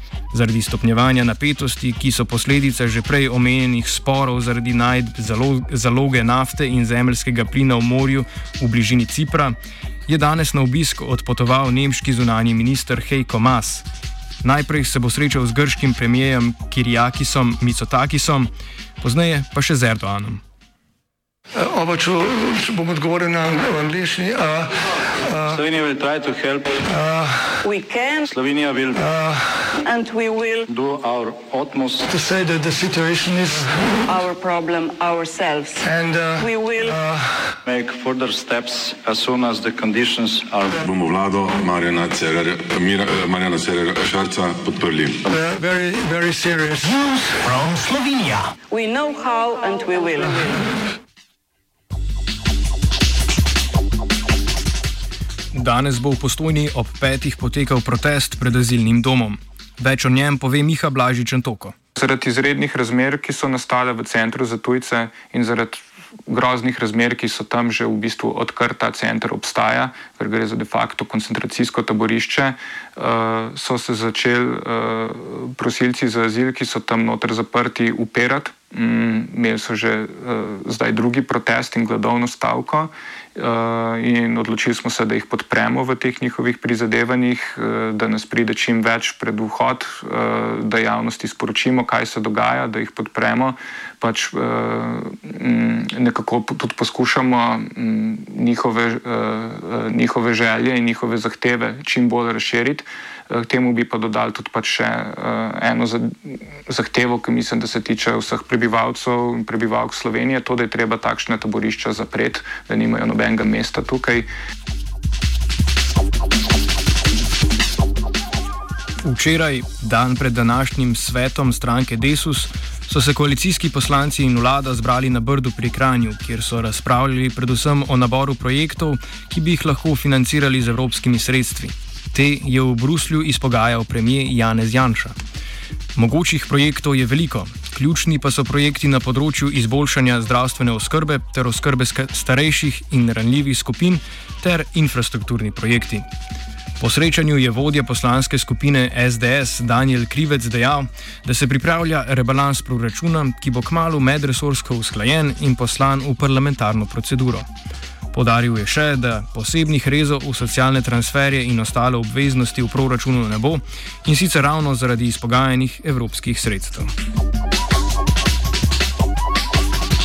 Zaradi stopnjevanja napetosti, ki so posledica že prej omenjenih sporov zaradi najdb zaloge nafte in zemljskega plina v morju v bližini Cipra, je danes na obisk odpotoval nemški zunani minister Heiko Maas. Najprej se bo srečal z grškim premijejem Kirjakisom Mitsotakisom, pozneje pa še z Erdoanom. Oba, če, če bom odgovoril na angliški. Slovenija will try to help. We can Slovenija will and we will do our utmost To say that the situation is our problem ourselves. and uh, We will make further steps as soon as the conditions are. bomo vlado Marjana Cererja, Mira, Marjana Cererja Šarca podprli. uh, very, very serious. we know how and we will. Danes bo v postojni ob petih potekal protest pred azilnim domom. Več o njem pove Miha Blažič Antoko. Zaradi izrednih razmer, ki so nastale v centru za tujce in zaradi groznih razmer, ki so tam že v bistvu odkar ta center obstaja, ker gre za de facto koncentracijsko taborišče, uh, so se začeli uh, prosilci za azil, ki so tam noter zaprti, upirati. Mm, imeli so že uh, zdaj drugi protest in gladovno stavko. Uh, in odločili smo se, da jih podpremo v teh njihovih prizadevanjih, uh, da nas pride čim več pred vhod, uh, da javnosti sporočimo, kaj se dogaja, da jih podpremo. Pač uh, nekako tudi poskušamo mm, njihove, uh, njihove želje in njihove zahteve čim bolj razširiti. Eh, K temu bi pa dodali tudi pač še uh, eno za, zahtevo, ki mislim, da se tiče vseh prebivalcev in prebivalk Slovenije, to, da je treba takšne taborišča zapreti, da nimajo nobenega mesta tukaj. Včeraj, dan pred današnjim svetom stranke Desus, so se koalicijski poslanci in vlada zbrali na Brdu pri Kranju, kjer so razpravljali predvsem o naboru projektov, ki bi jih lahko financirali z evropskimi sredstvi. Te je v Bruslju izpogajal premijer Janez Janša. Mogočih projektov je veliko, ključni pa so projekti na področju izboljšanja zdravstvene oskrbe ter oskrbe starejših in ranljivih skupin ter infrastrukturni projekti. Po srečanju je vodja poslanske skupine SDS Daniel Krivec dejal, da se pripravlja rebalans proračuna, ki bo kmalo medresorsko usklajen in poslan v parlamentarno proceduro. Podaril je še, da posebnih rezov v socialne transferje in ostale obveznosti v proračunu ne bo in sicer ravno zaradi izpogajanih evropskih sredstev.